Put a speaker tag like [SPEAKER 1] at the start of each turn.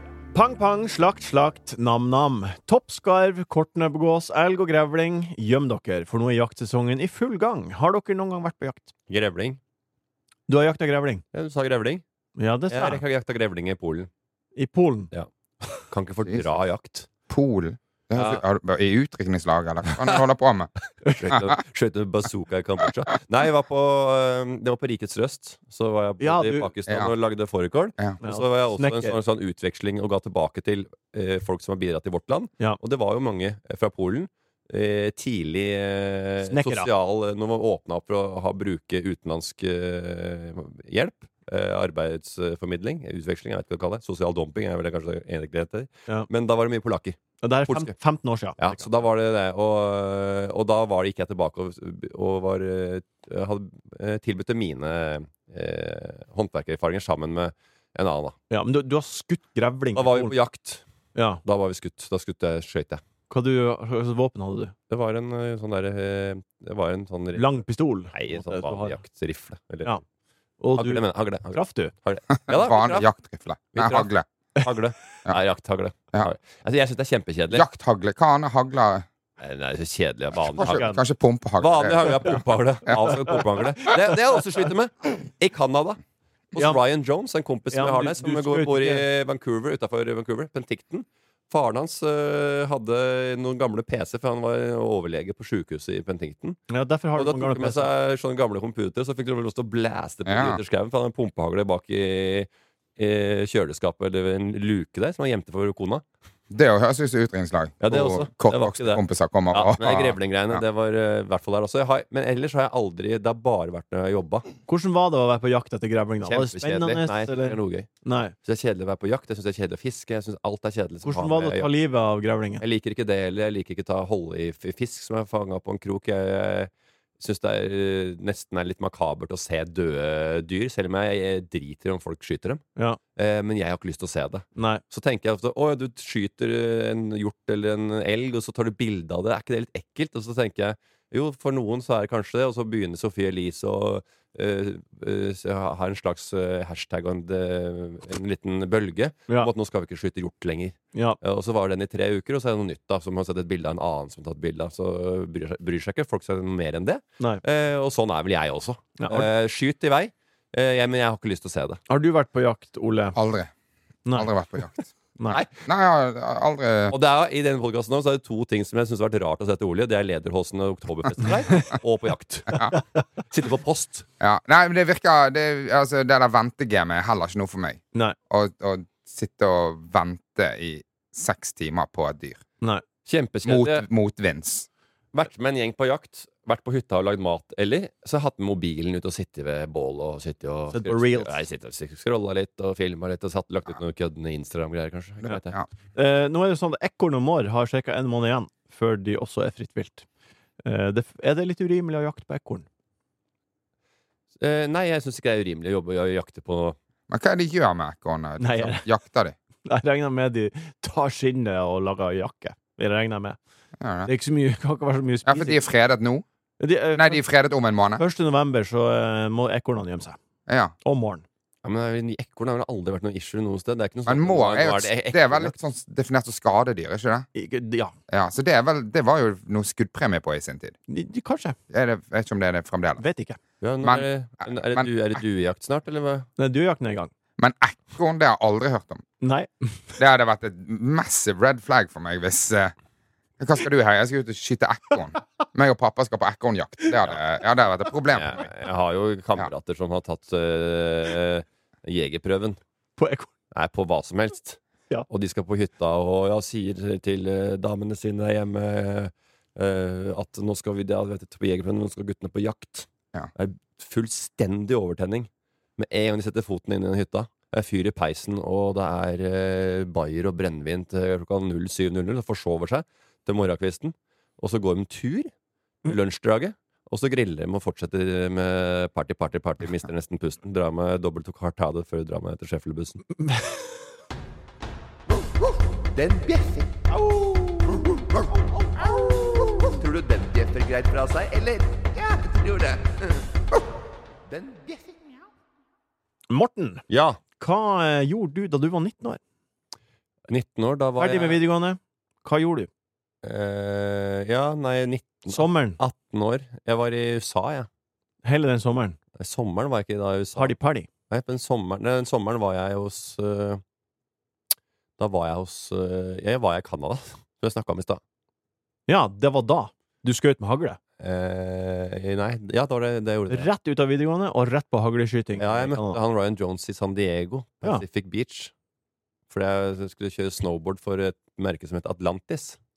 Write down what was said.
[SPEAKER 1] Pang, pang, slakt, slakt, nam-nam. Toppskarv, kortnebbgås, elg og grevling. Gjem dere, for nå er jaktsesongen i full gang. Har dere noen gang vært på jakt?
[SPEAKER 2] Grevling.
[SPEAKER 1] Du har jakta grevling?
[SPEAKER 2] Ja, du sa grevling.
[SPEAKER 1] Ja, det sa
[SPEAKER 2] Jeg
[SPEAKER 1] jeg.
[SPEAKER 2] har jakta grevling i Polen.
[SPEAKER 1] I Polen.
[SPEAKER 2] Kan ikke fordra jakt.
[SPEAKER 3] Pol. Det høres
[SPEAKER 2] Ja.
[SPEAKER 3] ut- har du- I utrykningslaget, eller hva er det du holder på med?
[SPEAKER 2] Skjøt med- Skjøt med bazooka i Kambodsja. Nei, jeg var på, eh, det var på Rikets Røst. Så var jeg både
[SPEAKER 1] Ja,
[SPEAKER 2] i
[SPEAKER 1] du-
[SPEAKER 2] Pakistan
[SPEAKER 3] Ja.
[SPEAKER 2] og lagde fårikål.
[SPEAKER 3] Ja.
[SPEAKER 2] Og så var jeg også en
[SPEAKER 1] Snekker.
[SPEAKER 2] sånn, sånn utveksling og ga tilbake til eh, folk som har bidratt i vårt land.
[SPEAKER 1] Ja.
[SPEAKER 2] Og det var jo mange eh, fra Polen. Eh, tidlig eh,
[SPEAKER 1] Snekkere.
[SPEAKER 2] sosial eh, Når man åpna opp for å ha, bruke utenlandsk eh, hjelp. Eh, arbeidsformidling. Utveksling, jeg vet ikke hva det kalles. Sosial dumping er vel det kanskje det egentlig det heter.
[SPEAKER 1] Ja.
[SPEAKER 2] Men da var det mye polakker.
[SPEAKER 1] Og Det er fem,
[SPEAKER 2] Polske.
[SPEAKER 1] 15 år siden.
[SPEAKER 2] Ja, så da var det det. Og, eh, og da var det, gikk jeg tilbake og, og var, eh, hadde eh, tilbudt det mine eh, håndverkererfaringer sammen med en annen. Da
[SPEAKER 1] Ja, men du, du har skutt grevling?
[SPEAKER 2] Da var vi på jakt.
[SPEAKER 1] Ja.
[SPEAKER 2] Da var vi skutt. Da skutt jeg, skjøt jeg.
[SPEAKER 1] Hva du, hva slags våpen hadde du?
[SPEAKER 2] Det var en eh, sånn derre Det var en sånn
[SPEAKER 1] Lang pistol?
[SPEAKER 2] Nei, en
[SPEAKER 1] Du
[SPEAKER 2] sånn
[SPEAKER 1] har-
[SPEAKER 2] vanlig jaktrifle. Eller
[SPEAKER 1] Ja. Og
[SPEAKER 2] hagle,
[SPEAKER 1] du
[SPEAKER 2] men hagle. hagle.
[SPEAKER 1] traff, du?
[SPEAKER 2] Ja da,
[SPEAKER 3] Vanlig
[SPEAKER 2] traff.
[SPEAKER 3] jaktrifle. Nei,
[SPEAKER 2] traff.
[SPEAKER 3] hagle.
[SPEAKER 2] hagle.
[SPEAKER 3] Ja.
[SPEAKER 2] Nei, jakthagle.
[SPEAKER 3] Ja.
[SPEAKER 2] Hagle. Altså, jeg syns det er kjempekjedelig.
[SPEAKER 3] Jakthagle. Hva annet hagle?
[SPEAKER 2] Nei, det er så kjedelig. Vanlig hagle.
[SPEAKER 3] Kanskje, kanskje pumpehagle.
[SPEAKER 2] Vanlig hagle er pumpehagle. Avsagt pumpehagle. Det, det har jeg også slitt med. I Canada. Hos
[SPEAKER 1] Ja.
[SPEAKER 2] Ryan Jones, en kompis
[SPEAKER 1] Ja,
[SPEAKER 2] som jeg
[SPEAKER 1] men
[SPEAKER 2] har
[SPEAKER 1] du-
[SPEAKER 2] der, som
[SPEAKER 1] du
[SPEAKER 2] går,
[SPEAKER 1] skal
[SPEAKER 2] bor i
[SPEAKER 1] ikke-
[SPEAKER 2] Vancouver, utafor Vancouver, Penticton. Faren hans øh, hadde noen gamle PC, for han var overlege på sjukehuset i Penticton.
[SPEAKER 1] Ja, derfor har
[SPEAKER 2] Og
[SPEAKER 1] du
[SPEAKER 2] da
[SPEAKER 1] noen
[SPEAKER 2] tok
[SPEAKER 1] gamle
[SPEAKER 2] han med
[SPEAKER 1] PC.
[SPEAKER 2] seg sånne gamle computere, så fikk de lov til å blæste på
[SPEAKER 3] Ja.
[SPEAKER 2] skauen, for han hadde en pumpehagle bak i, i kjøleskapet, eller en luke der, som han gjemte for kona.
[SPEAKER 3] Det høres ut som utrykningslag.
[SPEAKER 2] Ja, det
[SPEAKER 3] hvor
[SPEAKER 2] også. Det var ikke
[SPEAKER 3] Kortvokste
[SPEAKER 2] det.
[SPEAKER 3] kompiser kommer
[SPEAKER 2] Ja,
[SPEAKER 3] og
[SPEAKER 2] men de grevlinggreiene,
[SPEAKER 3] Ja.
[SPEAKER 2] det var øh, i hvert fall der også. Jeg har, men ellers har jeg aldri Det har bare vært når jeg har jobba.
[SPEAKER 1] Hvordan var det å være på jakt etter grevling? da? Var det
[SPEAKER 2] Kjempekjedelig.
[SPEAKER 1] spennende?
[SPEAKER 2] Nei, det er
[SPEAKER 1] eller?
[SPEAKER 2] noe gøy.
[SPEAKER 1] Nei.
[SPEAKER 2] Jeg synes det er kjedelig å være på jakt, jeg synes det er kjedelig å fiske. Jeg synes alt er kjedelig som
[SPEAKER 1] Hvordan
[SPEAKER 2] har
[SPEAKER 1] var
[SPEAKER 2] med
[SPEAKER 1] det å ta
[SPEAKER 2] jakt.
[SPEAKER 1] livet av grevlingen?
[SPEAKER 2] Jeg liker ikke det heller. Jeg liker ikke ta holde i f- fisk som er fanga på en krok. Jeg, jeg syns det er, eh, nesten er litt makabert å se døde dyr, selv om jeg, eh, driter i om folk skyter dem.
[SPEAKER 1] Ja.
[SPEAKER 2] Eh, men jeg har ikke lyst til å se det.
[SPEAKER 1] Nei.
[SPEAKER 2] Så tenker jeg ofte å ja, du skyter eh, en hjort eller en elg, og så tar du bilde av det. Er ikke det litt ekkelt? Og så tenker jeg jo, for noen så er det kanskje det, og så begynner Sophie Elise å eh, eh, s- ha ha en slags eh, hashtag og en, eh, en liten bølge
[SPEAKER 1] Ja.
[SPEAKER 2] om at nå skal vi ikke skyte hjort lenger.
[SPEAKER 1] Ja.
[SPEAKER 2] Eh, Og så var den i tre uker, og så er det noe nytt, da. Som har sett et bilde av en annen som har tatt bilde av. Så eh, bryr seg, bryr seg ikke folk seg noe mer enn det.
[SPEAKER 1] Nei.
[SPEAKER 2] Eh, og sånn er vel jeg også.
[SPEAKER 1] Ja, har,
[SPEAKER 2] Eh, skyt i vei. Eh, jeg, men jeg har ikke lyst til å se det.
[SPEAKER 1] har du vært på jakt, Ole?
[SPEAKER 3] Aldri.
[SPEAKER 1] Nei.
[SPEAKER 3] Aldri vært på jakt.
[SPEAKER 1] Nei.
[SPEAKER 3] Nei, jeg har aldri
[SPEAKER 2] Og det er, I denne podkasten er det to ting som jeg syns har vært rart å se til Ole. Det er lederhosen og oktoberfesten der, og på jakt. Sitte på post.
[SPEAKER 3] ja. Nei, men det virker Det, altså, det der ventegamet er heller ikke noe for meg.
[SPEAKER 1] Nei.
[SPEAKER 3] Å å sitte og vente i seks timer på et dyr.
[SPEAKER 1] Nei.
[SPEAKER 3] Mot,
[SPEAKER 2] Kjempekjedelig.
[SPEAKER 3] motvinds.
[SPEAKER 2] Vært med en gjeng på jakt. Vært på hytta og lagd mat, eller så har jeg hatt med mobilen ut og sittet ved bålet og sittet og
[SPEAKER 1] Sett på reels.
[SPEAKER 2] Nei, sittet og scrolla litt og filma litt og satt, lagt ut noen køddende Instagram-greier, kanskje. Ikke vet jeg.
[SPEAKER 3] Ja.
[SPEAKER 1] Eh, nå er det sånn at Ekorn og mår har ca. en måned igjen før de også er fritt vilt. Eh, det, er det litt urimelig å jakte på ekorn?
[SPEAKER 2] Eh, nei, jeg syns ikke det er urimelig å jobbe og jakte på
[SPEAKER 3] Men hva er det de gjør med ekornet?
[SPEAKER 1] Nei,
[SPEAKER 3] Liksom, jakter de?
[SPEAKER 1] Jeg regner med de tar skinnet og lager jakke. Det regner jeg med.
[SPEAKER 3] Ja,
[SPEAKER 1] Det
[SPEAKER 3] ja.
[SPEAKER 1] er ikke så mye, kan ikke være så mye
[SPEAKER 3] ja, for de
[SPEAKER 1] spising.
[SPEAKER 3] er fredet nå?
[SPEAKER 1] De, eh,
[SPEAKER 3] Nei, de er fredet om en måned.
[SPEAKER 1] 1. november så eh, må ekornene gjemme seg.
[SPEAKER 3] Ja.
[SPEAKER 1] Om morgenen.
[SPEAKER 2] ja, men Ekorn har vel aldri vært noe issue noe sted. Det er ikke noe
[SPEAKER 3] Men
[SPEAKER 2] snakk om
[SPEAKER 3] må
[SPEAKER 2] nå
[SPEAKER 3] er
[SPEAKER 2] er
[SPEAKER 3] jo et,
[SPEAKER 2] ek-
[SPEAKER 3] Det er vel
[SPEAKER 2] ekornjakt.
[SPEAKER 3] litt sånn definert som skadedyr, er ikke det?
[SPEAKER 1] Ikke- Ja,
[SPEAKER 3] Ja, Så det, er vel, det var jo noe skuddpremie på i sin tid.
[SPEAKER 1] de, de, kanskje.
[SPEAKER 3] Jeg vet ikke om det er det fremdeles.
[SPEAKER 1] Vet ikke.
[SPEAKER 2] Ja, nå
[SPEAKER 3] Men-
[SPEAKER 2] er, det, er, det
[SPEAKER 3] men-
[SPEAKER 2] du, er det duejakt snart, eller hva?
[SPEAKER 1] Nei, Duejakten er i gang.
[SPEAKER 3] Men ekorn, det har jeg aldri hørt om.
[SPEAKER 1] Nei.
[SPEAKER 3] Det hadde vært et massive red flag for meg hvis eh, Hva skal du her? Jeg skal ut og skyte ekorn. Meg og pappa skal på ekornjakt. Det hadde, ja, det hadde vært et problem. for
[SPEAKER 2] Jeg,
[SPEAKER 3] meg.
[SPEAKER 2] jeg har jo kamerater som har tatt eh, jegerprøven.
[SPEAKER 1] På ekorn.
[SPEAKER 2] Nei, på hva som helst.
[SPEAKER 1] Ja.
[SPEAKER 2] Og de skal på hytta og ja, sier til eh, damene sine der hjemme eh, at nå skal vi ja, du vet, på jegerprøven, nå skal guttene på jakt.
[SPEAKER 3] Ja.
[SPEAKER 2] Det er fullstendig overtenning. Med en gang de setter foten inn i den hytta, det er fyr i peisen, og det er eh, bayer og brennevin til klokka 07.00, og forsover seg til morgenkvisten. Og så går de tur lunsjdraget. Og så griller de og fortsetter med party, party, party. Mister nesten pusten. Drar med dobbelt og kvart av det før de drar med til Schæffelbussen.
[SPEAKER 4] Den bjeffer. Tror du den bjeffer greit fra seg, eller? Ja, jeg tror det. Den bjeffer.
[SPEAKER 1] Morten,
[SPEAKER 2] Ja.
[SPEAKER 1] hva eh, gjorde du da du var 19 år?
[SPEAKER 2] 19 år, da var
[SPEAKER 1] Ferdig med
[SPEAKER 2] jeg
[SPEAKER 1] videregående. Hva gjorde du?
[SPEAKER 2] eh, Ja, nei, 19
[SPEAKER 1] Sommeren.
[SPEAKER 2] 18 år. Jeg var i USA, jeg.
[SPEAKER 1] Hele den sommeren.
[SPEAKER 2] Nei, Sommeren var jeg ikke da i USA.
[SPEAKER 1] Party-party.
[SPEAKER 2] Nei, men sommeren, nei, den sommeren var jeg hos øh, Da var jeg hos øh, Jeg var i Canada, som jeg snakka om i stad.
[SPEAKER 1] Ja, det var da. Du skjøt med hagle.
[SPEAKER 2] Eh, nei, ja, det var det, det jeg gjorde. Det.
[SPEAKER 1] Rett ut av videregående og rett på hagleskyting.
[SPEAKER 2] Ja, jeg møtte han Ryan Jones i San Diego,
[SPEAKER 1] Ja.
[SPEAKER 2] Pacific Beach. Fordi jeg skulle kjøre snowboard for et merke som het Atlantis.